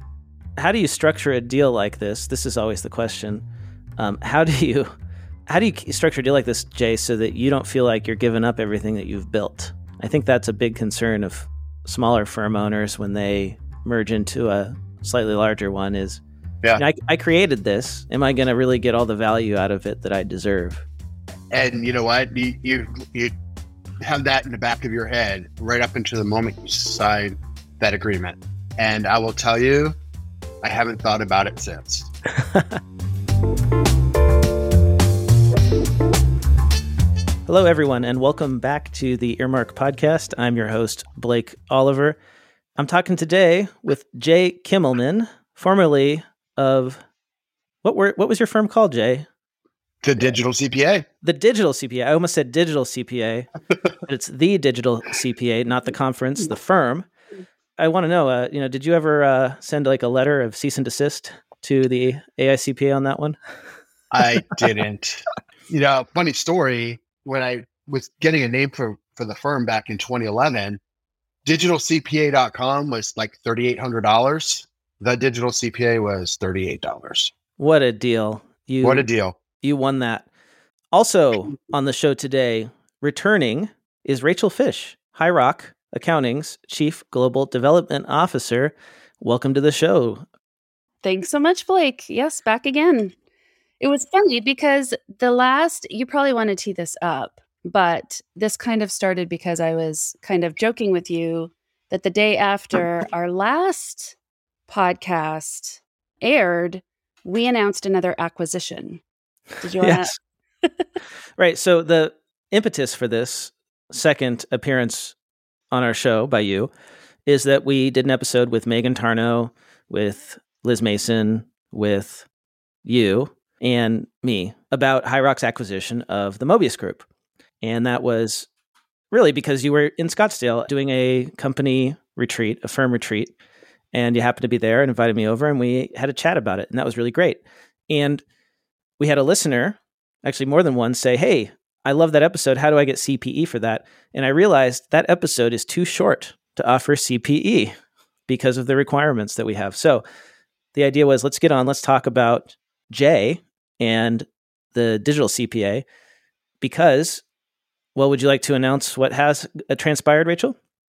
how do you structure a deal like this? This is always the question. Um, how do you how do you structure a deal like this, Jay, so that you don't feel like you're giving up everything that you've built? I think that's a big concern of smaller firm owners when they merge into a slightly larger one. Is Yeah. you know, I, I created this. Am I going to really get all the value out of it that I deserve? And you know what? You, you you have that in the back of your head right up until the moment you sign that agreement. And I will tell you, I haven't thought about it since. Hello, everyone, and welcome back to the Earmark Podcast. I'm your host, Blake Oliver. I'm talking today with Jay Kimmelman, formerly of what were what was your firm called, Jay? The digital CPA. The Digital CPA. I almost said Digital CPA, but it's the Digital CPA, not the conference, the firm. I want to know, uh, you know, did you ever uh, send like a letter of cease and desist to the AICPA on that one? I didn't. you know, funny story. When I was getting a name for for the firm back in 2011, digitalcpa.com was like $3,800. The digital CPA was $38. What a deal! You What a deal. You won that. Also on the show today, returning is Rachel Fish, High Rock Accounting's Chief Global Development Officer. Welcome to the show. Thanks so much, Blake. Yes, back again. It was funny because the last, you probably want to tee this up, but this kind of started because I was kind of joking with you that the day after our last podcast aired, we announced another acquisition. Did you want Yes. right. So the impetus for this second appearance on our show by you is that we did an episode with Megan Tarno, with Liz Mason, with you and me about High acquisition of the Mobius Group. And that was really because you were in Scottsdale doing a company retreat, a firm retreat, and you happened to be there and invited me over and we had a chat about it. And that was really great. And we had a listener, actually more than one, say, Hey, I love that episode. How do I get CPE for that? And I realized that episode is too short to offer CPE because of the requirements that we have. So the idea was let's get on, let's talk about Jay and the digital CPA because, well, would you like to announce what has uh, transpired, Rachel?